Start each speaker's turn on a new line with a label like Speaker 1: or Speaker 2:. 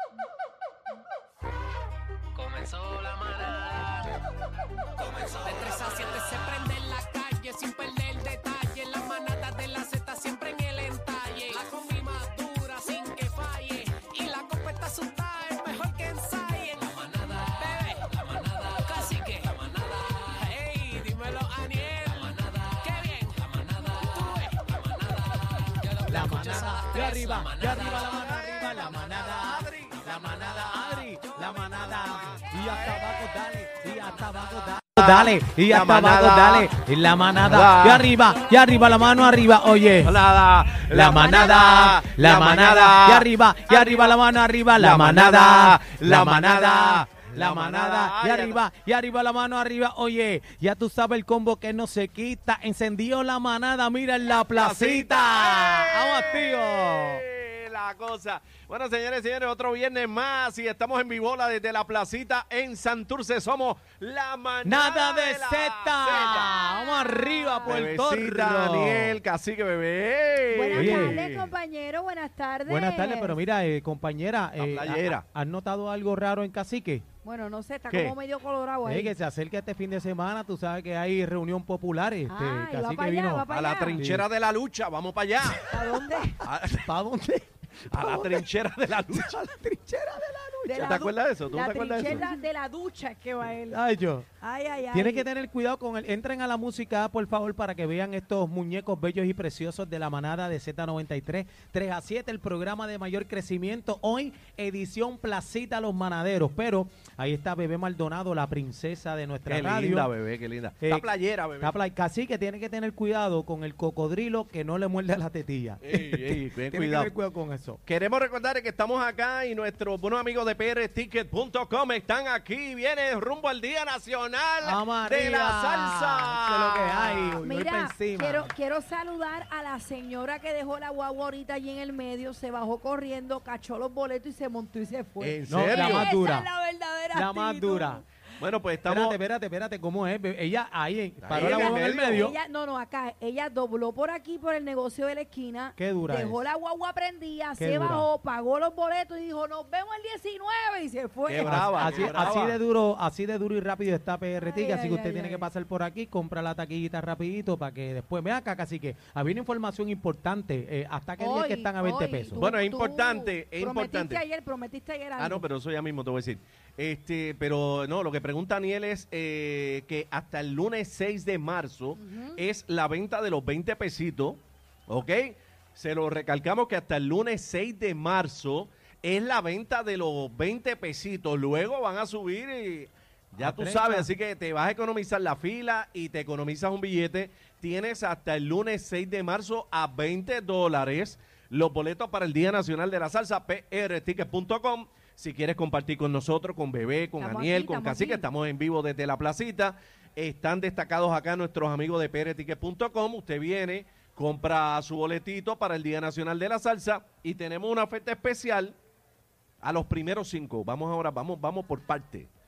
Speaker 1: Comenzó la manada. Comenzó
Speaker 2: De 3 a 7 se prende en la calle sin perder detalle. La manada de la Z siempre en el entalle. La combi más dura sin que falle. Y la copa está asustada, es mejor que ensayen. La manada, bebé, la manada, casi que. La manada, hey, dímelo Aniel. La manada, qué bien. La manada, tú ves. La manada, ya lo
Speaker 3: La
Speaker 2: escuchas a
Speaker 3: manada
Speaker 2: las
Speaker 3: de
Speaker 2: tres.
Speaker 3: arriba, de
Speaker 2: manada.
Speaker 3: arriba la manada, arriba la manada Adri, la manada Adri, la manada Eh. Adri. Y hasta abajo dale, y hasta abajo dale. Dale, y hasta abajo dale, y la manada, y arriba, y arriba, la mano arriba, oye. La manada, la manada, y arriba, y arriba, la mano arriba, la manada, la manada, la manada, y arriba, y arriba, la mano arriba, oye. Ya tú sabes el combo que no se quita, encendió la manada, mira en la placita. Vamos, tío.
Speaker 4: ¡Eh! La cosa. Bueno, señores y señores, otro viernes más y estamos en Vivola desde la placita en Santurce. Somos la manada
Speaker 3: Nada de
Speaker 4: la
Speaker 3: Z. Vamos arriba, Puerto
Speaker 4: Bebecita, Daniel,
Speaker 3: Rico.
Speaker 4: cacique bebé.
Speaker 5: Buenas
Speaker 3: Oye.
Speaker 5: tardes, compañero. Buenas tardes.
Speaker 3: Buenas tardes, pero mira, eh, compañera,
Speaker 4: La
Speaker 3: eh,
Speaker 4: playera.
Speaker 3: ¿ha- ¿has notado algo raro en Cacique?
Speaker 5: Bueno, no sé, está
Speaker 4: ¿Qué?
Speaker 5: como medio colorado
Speaker 3: Sí,
Speaker 5: ahí.
Speaker 3: que se acerca este fin de semana, tú sabes que hay reunión popular. Este,
Speaker 5: Ah, y va
Speaker 3: Cacique
Speaker 5: pa' allá,
Speaker 3: vino.
Speaker 5: va pa'
Speaker 4: A la
Speaker 5: allá.
Speaker 4: trinchera de la lucha, vamos para allá.
Speaker 5: ¿A dónde?
Speaker 4: A,
Speaker 3: ¿Para dónde?
Speaker 4: a la trinchera de la lucha.
Speaker 3: A la trinchera de
Speaker 5: De
Speaker 4: ¿Te
Speaker 5: la du-
Speaker 4: acuerdas de eso? ¿Tú
Speaker 5: la
Speaker 4: te acuerdas de eso?
Speaker 5: trinchera de la ducha es que va él.
Speaker 3: Ay, yo.
Speaker 5: Ay, ay, ay.
Speaker 3: Tienen que tener cuidado con el. Entren a la música, por favor, para que vean estos muñecos bellos y preciosos de la manada de Z93. 3 a 7, el programa de mayor crecimiento. Hoy, edición Placita Los Manaderos. Pero ahí está Bebé Maldonado, la princesa de nuestra
Speaker 4: Qué
Speaker 3: radio.
Speaker 4: linda, bebé, qué linda.
Speaker 3: Eh,
Speaker 4: Está playera, bebé.
Speaker 3: Está pla- Así que tienen que tener cuidado con el cocodrilo que no le muerde la tetilla.
Speaker 4: Ey, ey, ten
Speaker 3: Tienen
Speaker 4: cuidado.
Speaker 3: que tener cuidado con eso.
Speaker 4: Queremos recordar que estamos acá y nuestros buenos amigos de prticket.com están aquí. Viene rumbo al Día Nacional
Speaker 3: Vamos
Speaker 4: de la
Speaker 3: arriba.
Speaker 4: Salsa.
Speaker 3: Eso es lo que hay. voy pa'
Speaker 5: Mira,
Speaker 3: encima.
Speaker 5: quiero, quiero saludar a la señora que dejó la guagua ahorita allí en el medio, se bajó corriendo, cachó los boletos y se montó y se fue.
Speaker 4: ¿En
Speaker 3: No,
Speaker 4: serio?
Speaker 3: la más
Speaker 5: Esa
Speaker 3: dura.
Speaker 5: es la verdadera
Speaker 3: La más
Speaker 5: actitud.
Speaker 3: dura.
Speaker 4: Bueno, pues
Speaker 3: Espérate,
Speaker 4: estamos.
Speaker 3: espérate, espérate, ¿cómo es? Be- Ella ahí, paró
Speaker 4: en
Speaker 3: la
Speaker 4: el
Speaker 3: guagua en el
Speaker 4: medio.
Speaker 3: medio.
Speaker 5: Ella, no, no, acá. Ella dobló por aquí, por el negocio de la esquina.
Speaker 3: Qué dura
Speaker 5: Dejó
Speaker 3: es.
Speaker 5: la guagua prendida,
Speaker 3: Qué
Speaker 5: se
Speaker 3: dura.
Speaker 5: bajó, pagó los boletos y dijo, nos vemos el 19 y se fue.
Speaker 4: Qué brava,
Speaker 3: así,
Speaker 4: qué brava.
Speaker 3: así de duro, así de duro y rápido está PR
Speaker 5: Ay,
Speaker 3: así
Speaker 5: ay,
Speaker 3: que usted
Speaker 5: ay,
Speaker 3: tiene
Speaker 5: ay.
Speaker 3: que pasar por aquí, compra la taquillita rapidito para que después me acá, así que había una información importante, eh, hasta que día es que
Speaker 5: Hoy,
Speaker 3: están a 20
Speaker 5: hoy,
Speaker 3: pesos.
Speaker 5: tú-
Speaker 4: Bueno, es
Speaker 5: tú
Speaker 4: importante, es importante.
Speaker 5: Prometiste ayer, prometiste ayer algo.
Speaker 4: Ah, no, pero eso ya mismo te voy a decir. Este, pero no, lo que pregunta Aniel es eh, que hasta el lunes 6 de marzo es la venta de los 20 pesitos, ¿ok? Se lo recalcamos que hasta el lunes 6 de marzo es la venta de los 20 pesitos. Luego van a subir y ya
Speaker 3: A
Speaker 4: tú
Speaker 3: 30.
Speaker 4: sabes, así que te vas a economizar la fila y te economizas un billete. Tienes hasta el lunes 6 de marzo a 20 dólares los boletos para el Día Nacional de la Salsa, prticket.com. Si quieres compartir con nosotros, con Bebé, con
Speaker 5: Estamos
Speaker 4: Daniel,
Speaker 5: aquí,
Speaker 4: con
Speaker 5: estamos
Speaker 4: Cacique,
Speaker 5: aquí.
Speaker 4: estamos en vivo desde la placita. Están destacados acá nuestros amigos de prticket.com. Usted viene, compra su boletito para el Día Nacional de la Salsa y tenemos una oferta especial a los primeros cinco. Vamos ahora, vamos, vamos por parte.